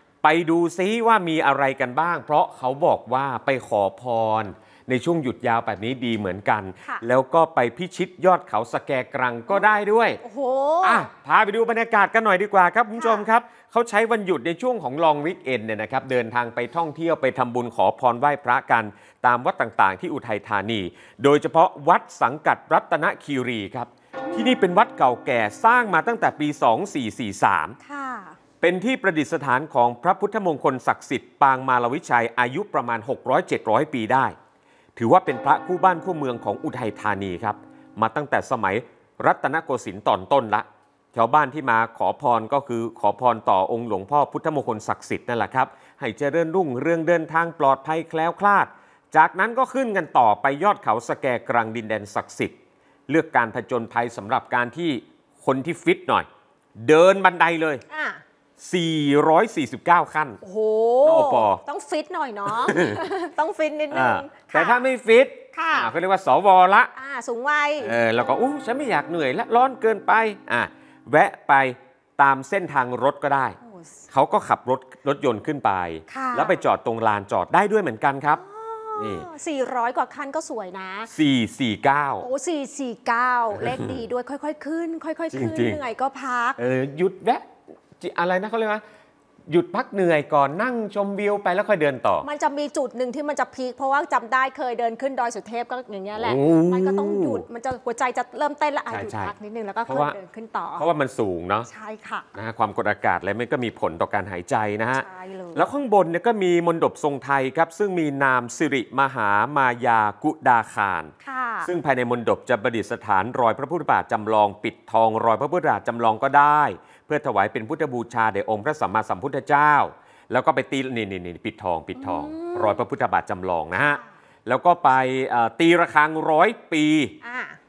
ไปดูซิว่ามีอะไรกันบ้าง เพราะเขาบอกว่าไปขอพร ในช่วงหยุดยาวแบบนี้ดีเหมือนกัน ค่ะ แล้วก็ไปพิชิตยอดเขาสแกกรังก็ได้ด้วย โอ้โห อะพาไปดูบรรยากาศกันหน่อยดีกว่าครับคุณผู้ชมครับ เขาใช้วันหยุดในช่วงของลองวิกเอนเนี่ยนะครับ เดินทางไปท่องเที่ยวไปทำบุญขอพรไหว้พระกัน ตามวัดต่างๆ ที่อุทัยธานี โดยเฉพาะวัดสังกัดรัตนคีรีครับ ที่นี่เป็นวัดเก่าแก่สร้างมาตั้งแต่ปี 2443 ค่ะ เป็นที่ประดิษฐานของพระพุทธมงคลศักดิ์สิทธิ์ปางมาลวิชัยอายุประมาณ 600-700 ปีได้ ถือว่าเป็นพระคู่บ้านคู่เมืองของอุทัยธานีครับ มาตั้งแต่สมัยรัตนโกสินทร์ตอนต้นละชาวบ้านที่มาขอพรก็คือขอพรต่อองค์หลวงพ่อพุทธมงคลศักดิ์สิทธิ์นั่นแหละครับ ให้เจริญรุ่งเรืองเดินทางปลอดภัยแคล้วคลาด จากนั้นก็ขึ้นกันต่อไปยอดเขาสแกกรังดินแดนศักดิ์สิทธิ์ เลือกการผจญภัยสำหรับการที่คนที่ฟิตหน่อย เดินบันไดเลย อ่า449 ขั้น โอ้โหน้องโอปอ ต้องฟิตหน่อยเนาะ ต้องฟิตนิดนึอ่างแต่ค่ะ ถ้าไม่ฟิตค่ะ อ่าเขาเรียกว่าสวละ อ่าสูงวัย เออแล้วก็อู้ฉันไม่อยากเหนื่อยและร้อนเกินไปอะแวะไปตามเส้นทางรถก็ได้ โอ้ เขาก็ขับรถรถยนต์ขึ้นไป ค่ะ แล้วไปจอดตรงลานจอดได้ด้วยเหมือนกันครับ นี่สี่ร้อยกว่าคันก็สวยนะ 449 โอ้สี่สี่เก้าเลขดีด้วยค่อยๆ ขึ้น ค่อยๆ ขึ้นจริงๆ เหนื่อยก็พัก เออหยุดแวะจิอะไรนะเขาเรียกว่า หยุดพักเหนื่อยก่อนนั่งชมวิวไปแล้วค่อยเดินต่อ มันจะมีจุดหนึ่งที่มันจะพีคเพราะว่าจำได้เคยเดินขึ้นดอยสุเทพก็อย่างเงี้ยแหละโอ้มันก็ต้องหยุดมันจะหัวใจจะเริ่มเต้นแล้วอะใช่หยุดใช่พักนิดนึงแล้วก็เพค่ราะอยว่าเดินขึ้นต่อ เพราะว่ามันสูงเนาะใช่ค่ะนะฮะความกดอากาศอะไรมันก็มีผลต่อการหายใจนะฮะใช่เลยแล้วข้างบนเนี่ยก็มีมนดบทรงไทยครับ ซึ่งมีนามสิริมหามายากุดาคารค่ะซึ่งภายในมนดบจะประดิษฐานรอยพระพุทธบาทจำลองปิดทองรอยพระพุทธบาทจำลองก็ได้เพื่อถวายเป็นพุทธบูชาแด่องค์พระสัมมาสัมพุทธเจ้า แล้วก็ไปตีนี่นี่นี่ปิดทอง ปิดทอง รอยพระพุทธบาทจำลองนะฮะแล้วก็ไปเอ่อตีระฆังร้อยปีอ่า